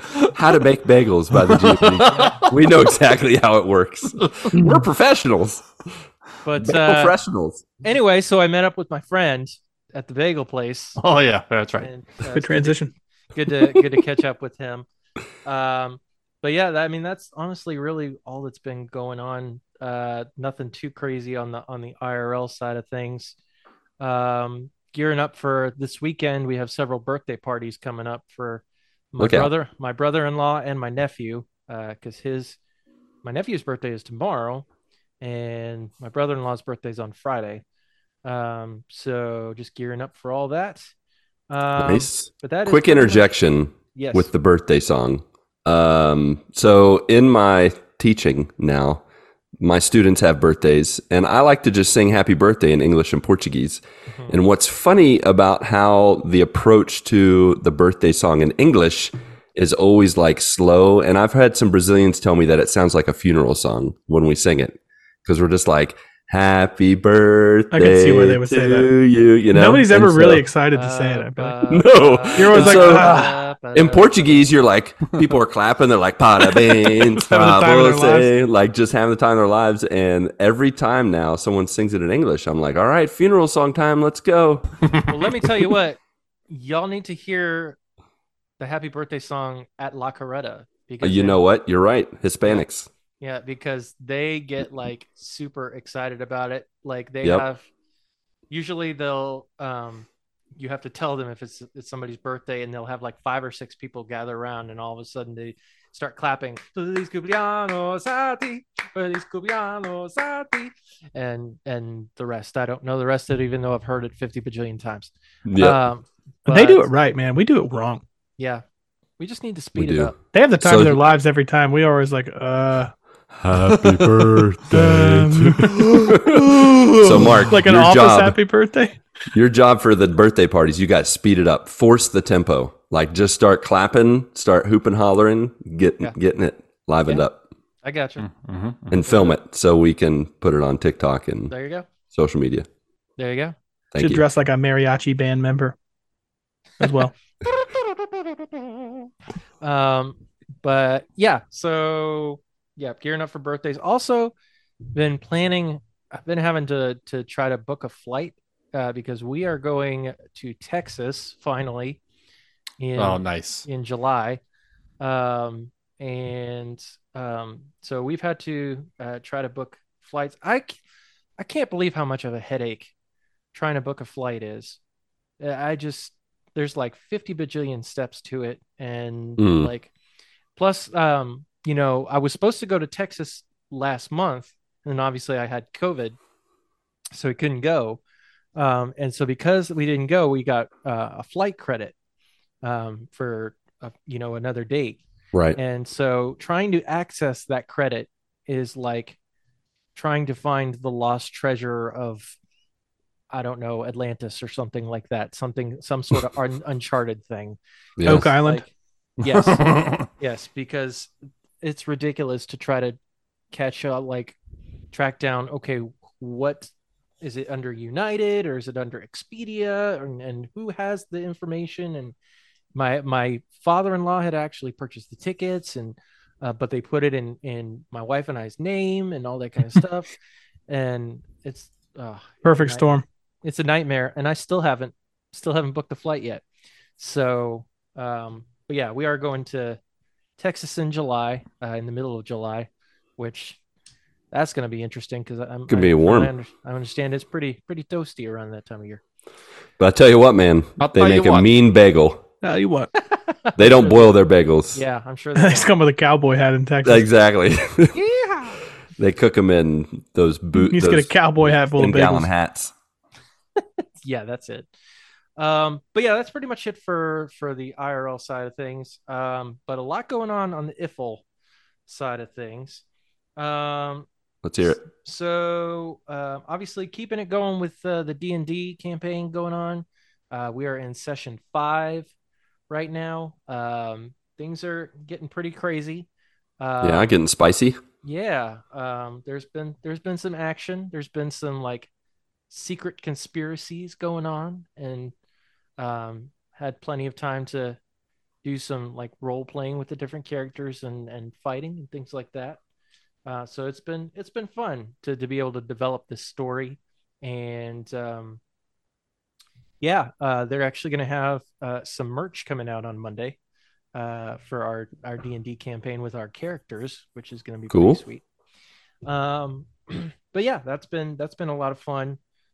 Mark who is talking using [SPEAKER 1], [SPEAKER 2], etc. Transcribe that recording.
[SPEAKER 1] How to make bagels by the GP. we know exactly how it works. We're professionals.
[SPEAKER 2] but uh,
[SPEAKER 1] professionals.
[SPEAKER 2] anyway, so I met up with my friend at the bagel place.
[SPEAKER 3] Oh yeah, that's right.
[SPEAKER 2] And, uh,
[SPEAKER 4] Good transition.
[SPEAKER 2] good to good to catch up with him. Um, but yeah, that, I mean that's honestly really all that's been going on. Uh, nothing too crazy on the on the IRL side of things. Um, gearing up for this weekend. We have several birthday parties coming up for my
[SPEAKER 1] Look out.
[SPEAKER 2] brother, my brother-in-law, and my nephew. Because his my nephew's birthday is tomorrow, and my brother-in-law's birthday is on Friday. Um, so just gearing up for all that. Um,
[SPEAKER 1] nice.
[SPEAKER 2] But that
[SPEAKER 1] Quick
[SPEAKER 2] much-
[SPEAKER 1] interjection
[SPEAKER 2] Yes.
[SPEAKER 1] with the birthday song. Um, so in my teaching now, my students have birthdays, and I like to just sing happy birthday in English and Portuguese.
[SPEAKER 2] Mhm.
[SPEAKER 1] And what's funny about how the approach to the birthday song in English is always like slow. And I've had some Brazilians tell me that it sounds like a funeral song when we sing it because we're just like, Happy birthday I can
[SPEAKER 4] see where they would say that.
[SPEAKER 1] you. You know,
[SPEAKER 4] Nobody's ever
[SPEAKER 1] so-
[SPEAKER 4] really excited to say it. I feel like.
[SPEAKER 1] No.
[SPEAKER 4] You're always like,
[SPEAKER 1] so-
[SPEAKER 4] "Ah."
[SPEAKER 1] In Portuguese, you're like, people are clapping. They're like, parabéns,
[SPEAKER 4] Having the time of their
[SPEAKER 1] você," like just having the time of their lives. And every time now someone sings it in English, I'm like, all right, funeral song time. Let's go.
[SPEAKER 2] well, let me tell you what, y'all need to hear the happy birthday song at La Carreta because
[SPEAKER 1] You know what? You're right. Hispanics.
[SPEAKER 2] yeah, because they get like super excited about it. Like they
[SPEAKER 1] Yep.
[SPEAKER 2] have usually they'll um you have to tell them if it's it's somebody's birthday and they'll have like five or six people gather around and all of a sudden they start clapping Feliz cumpleaños a ti, Feliz cumpleaños a ti," and and the rest I don't know the rest of it even though I've heard it 50 bajillion times.
[SPEAKER 1] Yeah.
[SPEAKER 2] Um,
[SPEAKER 4] But they do it right, man. We do it wrong.
[SPEAKER 2] Yeah. We just need to speed it up.
[SPEAKER 4] They have the time
[SPEAKER 1] So-
[SPEAKER 4] of their lives every time. We always like, uh,
[SPEAKER 1] Happy birthday. so, Marc,
[SPEAKER 4] like an office
[SPEAKER 1] job,
[SPEAKER 4] happy birthday.
[SPEAKER 1] Your job for the birthday parties, you got to speed it up, force the tempo. Like, just start clapping, start hooping, hollering, get,
[SPEAKER 2] Yeah.
[SPEAKER 1] getting it livened
[SPEAKER 2] Yeah.
[SPEAKER 1] up,
[SPEAKER 2] I got you.
[SPEAKER 3] Mhm.
[SPEAKER 1] and film it so we can put it on TikTok and
[SPEAKER 2] There you go.
[SPEAKER 1] social media.
[SPEAKER 2] There you go.
[SPEAKER 1] Thank
[SPEAKER 4] Should
[SPEAKER 1] you.
[SPEAKER 4] dress like a mariachi band member as well.
[SPEAKER 2] Um, but yeah, so yeah, gearing up for birthdays. Also, been planning. I've been having to to try to book a flight uh, because we are going to Texas finally in
[SPEAKER 3] Oh, nice.
[SPEAKER 2] in July. Um, and um, so we've had to uh, try to book flights. I I can't believe how much of a headache trying to book a flight is. Uh, I just, there's like 50 bajillion steps to it. And
[SPEAKER 1] Mm.
[SPEAKER 2] like, plus, um, you know, I was supposed to go to Texas last month, and obviously I had COVID, so we couldn't go. Um, and so because we didn't go, we got uh, a flight credit um, for uh, you know another date.
[SPEAKER 1] Right.
[SPEAKER 2] And so trying to access that credit is like trying to find the lost treasure of I don't know Atlantis or something like that, something some sort of un- uncharted thing.
[SPEAKER 1] Yes.
[SPEAKER 4] Oak Island.
[SPEAKER 2] Like, yes, yes, because it's ridiculous to try to catch up, like track down. Okay, what is it under United or is it under Expedia, and, and who has the information? And my my father-in-law had actually purchased the tickets, and uh, but they put it in in my wife and I's name and all that kind of stuff, and it's uh,
[SPEAKER 4] Perfect
[SPEAKER 2] night-
[SPEAKER 4] storm.
[SPEAKER 2] it's a nightmare and i still haven't still haven't booked the flight yet so um but yeah we are going to texas in july uh, in the middle of july which that's going to be interesting because i'm
[SPEAKER 1] Could
[SPEAKER 2] I-
[SPEAKER 1] be
[SPEAKER 2] from
[SPEAKER 1] warm.
[SPEAKER 2] I, under- I understand it's pretty pretty toasty around that time of year
[SPEAKER 1] But I tell you what, man,
[SPEAKER 3] I'll
[SPEAKER 1] they make a
[SPEAKER 3] what.
[SPEAKER 1] mean bagel.
[SPEAKER 4] Tell you what,
[SPEAKER 1] They don't boil their bagels.
[SPEAKER 2] yeah i'm sure
[SPEAKER 4] they
[SPEAKER 2] they
[SPEAKER 4] come with a cowboy hat in Texas.
[SPEAKER 1] Exactly. Yeah. they cook them in those boots.
[SPEAKER 4] you just get a cowboy hat full of
[SPEAKER 1] gallon
[SPEAKER 4] bagels.
[SPEAKER 1] hats.
[SPEAKER 2] yeah that's it um but yeah that's pretty much it for for the irl side of things um but a lot going on on the ifl side of things um
[SPEAKER 1] Let's hear it.
[SPEAKER 2] So uh, obviously keeping it going with uh, the D and D campaign going on. Uh, we are in session five right now. Um, things are getting pretty crazy. Uh,
[SPEAKER 1] yeah, getting spicy.
[SPEAKER 2] yeah. Um, there's been there's been some action. There's been some like secret conspiracies going on, and um, had plenty of time to do some like role playing with the different characters and and fighting and things like that. Uh, so it's been it's been fun to to be able to develop this story, and um, yeah, uh, they're actually going to have uh, some merch coming out on Monday uh, for our our D and D campaign with our characters, which is going to be
[SPEAKER 1] Cool.
[SPEAKER 2] pretty sweet. Um, but yeah, that's been that's been a lot of fun.